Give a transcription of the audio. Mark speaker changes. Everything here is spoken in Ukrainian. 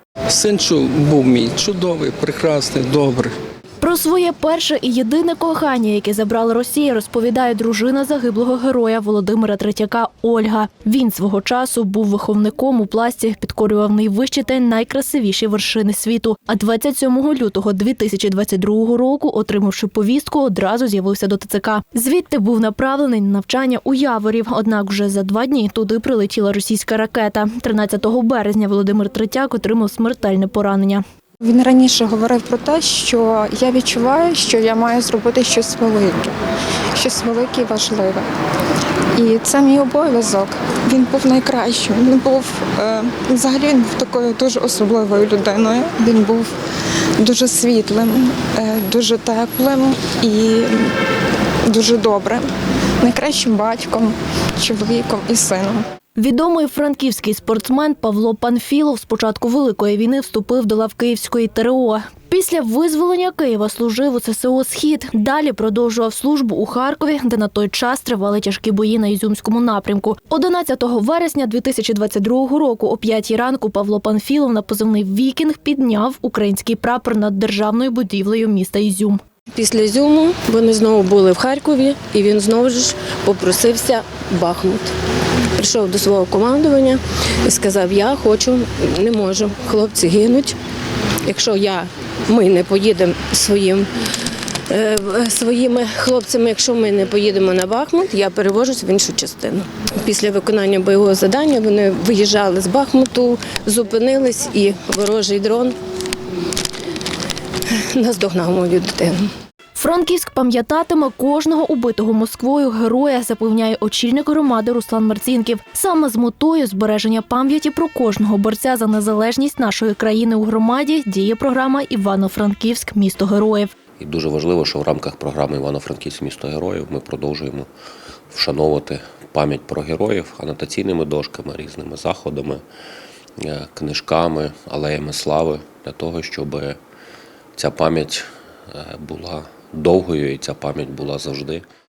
Speaker 1: Син був мій чудовий, прекрасний, добрий.
Speaker 2: Про своє перше і єдине кохання, яке забрала Росія, розповідає дружина загиблого героя Володимира Третяка Ольга. Він свого часу був виховником у пласті, підкорював найвищі та найкрасивіші вершини світу. А 27 лютого 2022 року, отримавши повістку, одразу з'явився до ТЦК. Звідти був направлений на навчання у Яворів. Однак вже за два дні туди прилетіла російська ракета. 13 березня Володимир Третяк отримав смертельне поранення.
Speaker 3: Він раніше говорив про те, що я відчуваю, що я маю зробити щось велике, щось велике і важливе. І це мій обов'язок. Він був найкращим. Він був е, взагалі він був такою дуже особливою людиною. Він був дуже світлим, е, дуже теплим і дуже добрим, найкращим батьком, чоловіком і сином.
Speaker 2: Відомий франківський спортсмен Павло Панфілов з початку великої війни вступив до лав Київської ТРО. Після визволення Києва служив у ЦСО Схід. Далі продовжував службу у Харкові, де на той час тривали тяжкі бої на Ізюмському напрямку. 11 вересня 2022 року о 5 ранку Павло Панфілов на позивний Вікінг підняв український прапор над державною будівлею міста Ізюм.
Speaker 4: Після Зюму вони знову були в Харкові, і він знову ж попросився Бахмут. Прийшов до свого командування і сказав: Я хочу, не можу. Хлопці гинуть. Якщо я, ми не поїдемо своїм. е, Своїми хлопцями, якщо ми не поїдемо на Бахмут, я перевожусь в іншу частину. Після виконання бойового завдання вони виїжджали з Бахмуту, зупинились, і ворожий дрон наздогнав мою дитину.
Speaker 2: Франківськ пам'ятатиме кожного убитого Москвою героя, запевняє очільник громади Руслан Марцінків. Саме з метою збереження пам'яті про кожного борця за незалежність нашої країни у громаді діє програма Івано-Франківськ місто героїв.
Speaker 5: І дуже важливо, що в рамках програми Івано-Франківськ місто героїв ми продовжуємо вшановувати пам'ять про героїв анотаційними дошками, різними заходами, е, книжками, алеями слави для того, щоб ця пам'ять е, була довгою і ця пам'ять була завжди.